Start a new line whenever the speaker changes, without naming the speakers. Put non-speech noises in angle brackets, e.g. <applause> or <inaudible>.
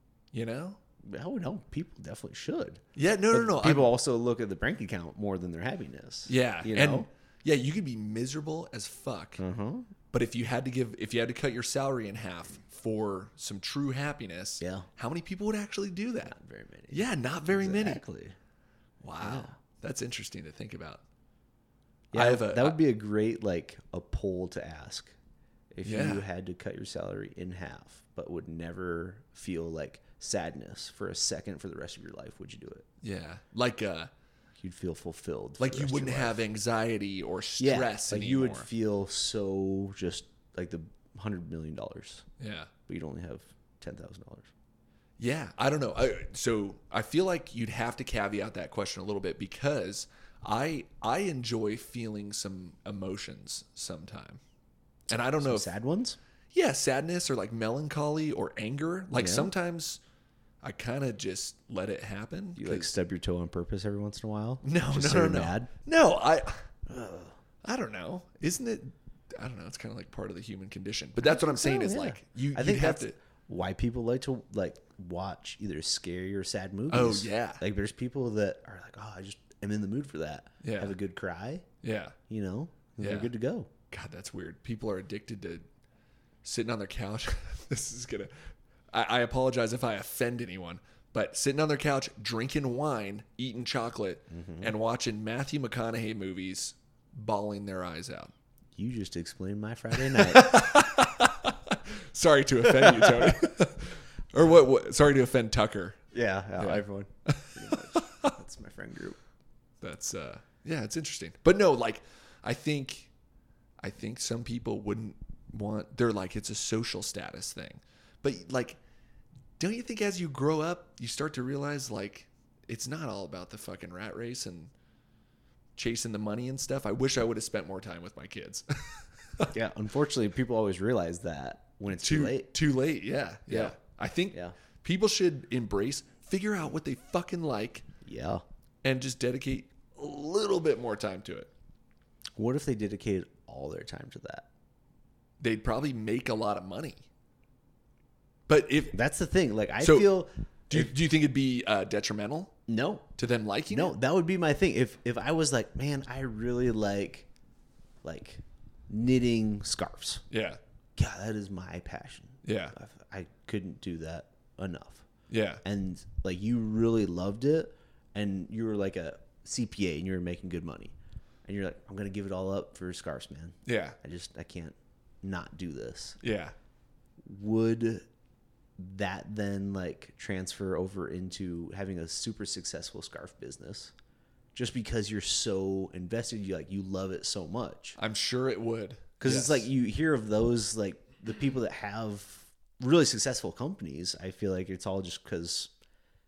You know?
Oh, no, people definitely should.
Yeah, no, no, no. I'm-
People also look at the bank account more than their happiness.
Yeah,
You
and
know? Mm-hmm.
Yeah, you could be miserable as fuck. But if you had to give, if you had to cut your salary in half for some true happiness,
Yeah.
how many people would actually do that?
Very many.
yeah, not very many.
Exactly.
Wow, that's interesting to think about.
Yeah,
I have a.
that would be a great like a poll to ask if
Yeah.
you had to cut your salary in half, but would never feel like sadness for a second for the rest of your life. Would you do it?
yeah, like uh,
You'd feel fulfilled. for
like
the
you
rest of your
wouldn't
life.
have anxiety or
yeah,
stress
like
anymore.
you would feel so just like the hundred million dollars,
yeah.
but you'd only have ten thousand dollars.
Yeah, I don't know. I, so I feel like you'd have to caveat that question a little bit because I I enjoy feeling some emotions sometime, and I don't know. If,
Sad ones.
yeah, sadness or like melancholy or anger. Like
Yeah.
sometimes I kind of just let it happen.
You like
'cause-
stub your toe on purpose every once in a while.
no no
just so
no
you're
no
mad?
no I I don't know. Isn't it? I don't know. It's kind of like part of the human condition. But that's what I'm saying
Oh,
is
yeah.
like you.
I
you'd
think
have to.
that's why people like to like watch either scary or sad movies.
Oh, yeah.
like there's people that are like, oh, I just am in the mood for that.
Yeah.
have a good cry,
Yeah.
you know, and
Yeah.
they're good to go.
God, that's weird. People are addicted to sitting on their couch. <laughs> this is gonna. I, I apologize if I offend anyone, but sitting on their couch, drinking wine, eating chocolate, and watching Matthew McConaughey movies, bawling their eyes out.
You just explained
<laughs>
my Friday night.
Sorry to offend you, Tony. <laughs> or what, what? Sorry to offend Tucker.
yeah, yeah,
Yeah.
everyone. <laughs> pretty much. That's my
<laughs>
friend group.
That's uh, yeah, it's interesting. But no, like, I think, I think some people wouldn't want. They're like, it's a social status thing. But like, don't you think as you grow up, you start to realize like it's not all about the fucking rat race and chasing the money and stuff. I wish I would have spent more time with my kids. <laughs>
Yeah, unfortunately, people always realize that when it's too,
too
late.
Too late. Yeah, yeah.
Yeah.
I think
Yeah.
people should embrace, figure out what they fucking like,
Yeah.
and just dedicate a little bit more time to it.
What if they dedicated all their time to that?
they'd probably make a lot of money. But if
That's the thing. Like I
So-
feel
do you, do you think it'd be uh, detrimental
no,
to them liking
No,
it?
that would be my thing. If if I was like, man, I really like like knitting scarves.
Yeah,
God, that is my passion.
yeah,
I, I couldn't do that enough.
yeah,
And like you really loved it and you were like a CPA and you were making good money. And you're like, I'm going to give it all up for scarves, man.
yeah,
I just I can't not do this.
yeah.
Would that then like transfer over into having a super successful scarf business just because you're so invested you like you love it so much
I'm sure it would
because it's like you hear of those like the people that have really successful companies i feel like it's all just because